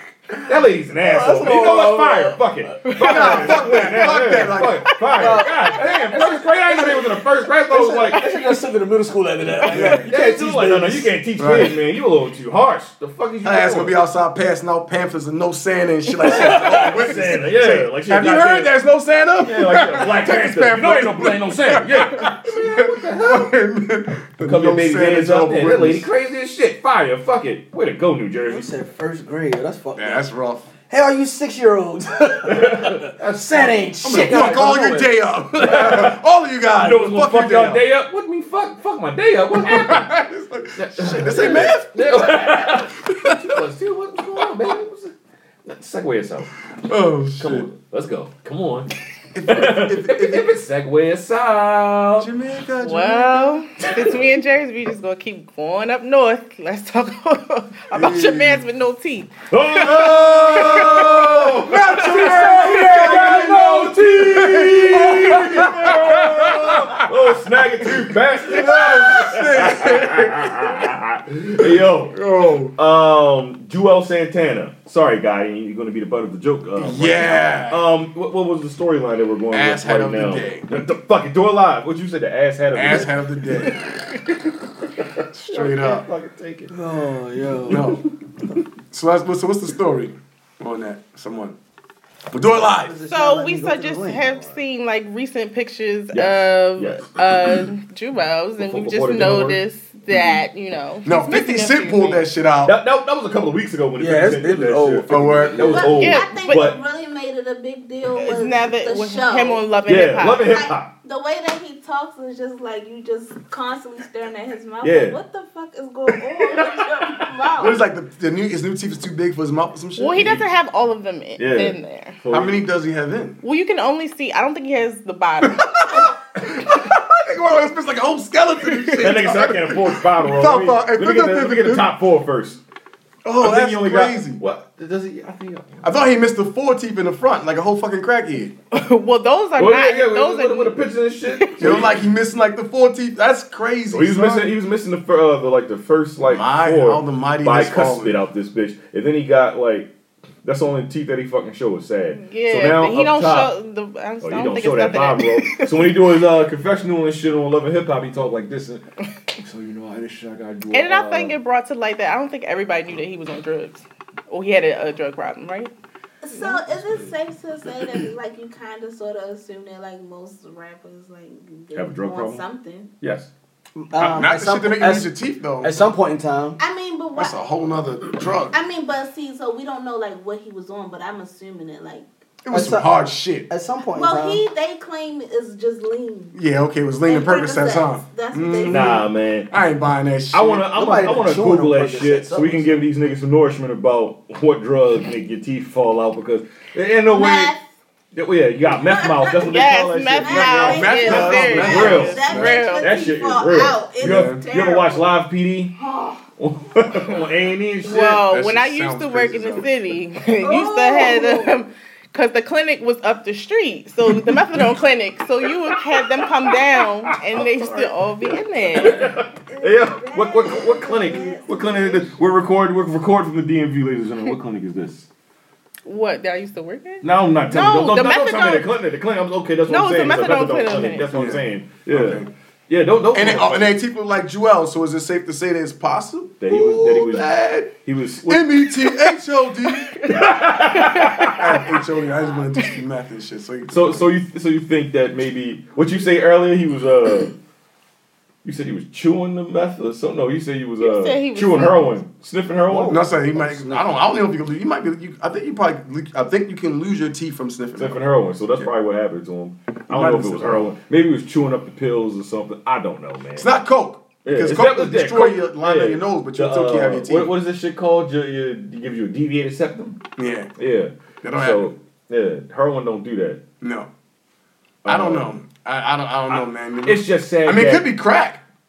That lady's an asshole. That's You know all- what? Fire. Fuck it. Fuck Nah, that. fuck that, fuck that, like- Fuck it. Fire. God damn. First grade. I didn't know they was in the first grade. So I was like, I should go send to the middle school after that. Like, Yeah, you yeah, can't too, teach like, no, no, babies. you can't teach Right. kids, man. You a little too harsh. The fuck is you Her ass doing? gonna be outside passing out pamphlets and no Santa and shit like that. Santa, yeah, like she Have you got heard that- there's no Santa? yeah, like you're a Black Take Panther. this You know ain't pamphlet. no ain't no Santa. Yeah, Come come your baby hands up. Yeah, that lady crazy as shit. Fire, fuck it. Way to go, New You Jersey. said first grade. That's fucked Yeah, up. that's rough. Hey, all you six year olds. Santa ain't shit. Fuck all your day up. all of you guys. You know what's gonna fuck your y'all day up? What me fuck? Fuck my day up. What happened? Shit, this ain't math. Two plus two. What- What's going on, baby? What's it- Segway us out. Oh shit. Come on, let's go. Come on. If, if, If it's Segway us out. Jamaica, Well, since we in Jersey, we just gonna keep going up north. Let's talk about your man's with no teeth. Oh! Not your got no teeth! oh, snag a tooth bastard! hey, yo. Jamaica. Um, Joel Santana. Sorry, guy, you're going to be the butt of the joke. Uh, right Yeah. now. Um, what, what was the storyline that we're going Ass with right hat of the now? day. The, the, fuck it, do it live. What you said, the ass hat of Ass the day? hat of the day. Straight up. Fucking take it. Oh, yo. No. so that's what's, so what's the story on that? Someone. But do it live. So we so just have seen like recent pictures Yes, of yes. uh Jewels, and Before- before we've just it didn't work. noticed that you know. No, he's 50 missing a Cent few pulled that things. shit out. That, that, that was a couple of weeks ago when it Yeah, it's- did that it's old. shit. For work. That was But old. I Yeah, think but- what really made it a big deal was It's now that the with show. him on Love and Hip Yeah, Hop. love and hip hop. Like, the way that he talks is just like you just constantly staring at his mouth. Yeah. Like, what the fuck is going on with your mouth? It was like the, the new his new teeth is too big for his mouth or some shit. Well, he doesn't have all of them in, Yeah. in there. For- How many does he have in? Well, you can only see. I don't think he has the bottom. That nigga walk around with his face like a whole skeleton. and shit. That nigga said I can't afford five roll. Top Let me, five. Hey, let me get the, let me get the top four first. Oh, I think that's he only crazy. Got, what? Does he? I think. I uh, thought he missed the four teeth in the front, like a whole fucking crackhead. well, those are Well, not. yeah, yeah, those with, are with, with the pictures and shit. It was like he missing like the four teeth. That's crazy. So he was son. missing. He was missing the, fir- uh, the like the first like My- four how the mighty has bicuspid fallen. out this bitch, and then he got like that's the only teeth that he fucking show is sad. Yeah, so now but he up don't top, show the. I just Oh, don't, you don't think show that it's nothing. vibe, bro. so when he do his uh, confessional and shit on Love and Hip Hop, he talk like this. And, so you know, I this shit I gotta do. and then uh, I think it brought to light that I don't think everybody knew that he was on drugs or he had a, a drug problem, right? So is it safe to say that like you kind of sort of assume that like most rappers like they Have a drug want problem? Something. yes. Not- Um, not at, the shit some, that make you lose your at, teeth though. at some point in time, I mean, but That's a what? whole nother drug. I mean, but see, so we don't know like what he was on, but I'm assuming that like It was At some some- hard shit. At some point, Well, he they claim is just lean. Yeah, okay, it was lean and Percocets, Percocets. huh? That's Mm. what they Nah, man. I ain't buying that shit. I wanna, I wanna, Nobody I wanna chewing Google on that Percocets. shit so we can give these niggas some nourishment about what drugs make your teeth fall out because there ain't no way. Yeah, well, yeah, you got meth mouth. That's what Yes, they call that meth shit. mouth is very That's real. real. That That's makes real. your That teeth shit is fall real. out. It You is ever, you ever watch Live PD? on A&E and shit. Well, when I used to work in the city, used to Oh. have them because the clinic was up the street, so the methadone clinic. So you would have them come down, and they used to all be in there. Yeah. What, what, what clinic? What clinic is this? We're recording. We're recording from the DMV, ladies and gentlemen. What clinic is this? What that I used to work in? No, I'm not telling No, you. Don't, the don't, don't tell me methadone- the clinic. The clinic. I'm, okay, that's what No, I'm it's saying. the It's a methadone methadone clinic. clinic. That's what I'm Yeah. saying. Yeah. Yeah, don't, don't. And they, oh, and they people like Joel, so is it safe to say that it's possible? That he was. That he was. bad. He was. M E T H O D. I have H O D. I just want to do some math and shit. So, you- So, so you, so you think that maybe what you say earlier? He was. uh You said he was chewing the meth or something. No, you said he was. uh said he was Chewing sniffing. heroin, sniffing heroin. No, I'm saying he might. I don't. I don't know if you can. lose- You might be. You, I think you probably. I think you can lose your teeth from sniffing. Sniffing heroin, so that's probably what happened to him. I might don't know if have it was said- heroin. Maybe he was chewing up the pills or something. I don't know, man. It's not coke. Because it's coke that- will yeah, destroy coke- your line yeah. of your nose, but you The, still can't have uh, your teeth. What, what is this shit called? Your, your, it gives you a deviated septum. Yeah. Yeah. That don't so, Yeah, heroin don't do that. No. I don't know. I, I don't. I don't know, man. Uh, It's just sad. I mean, it that- could be crack.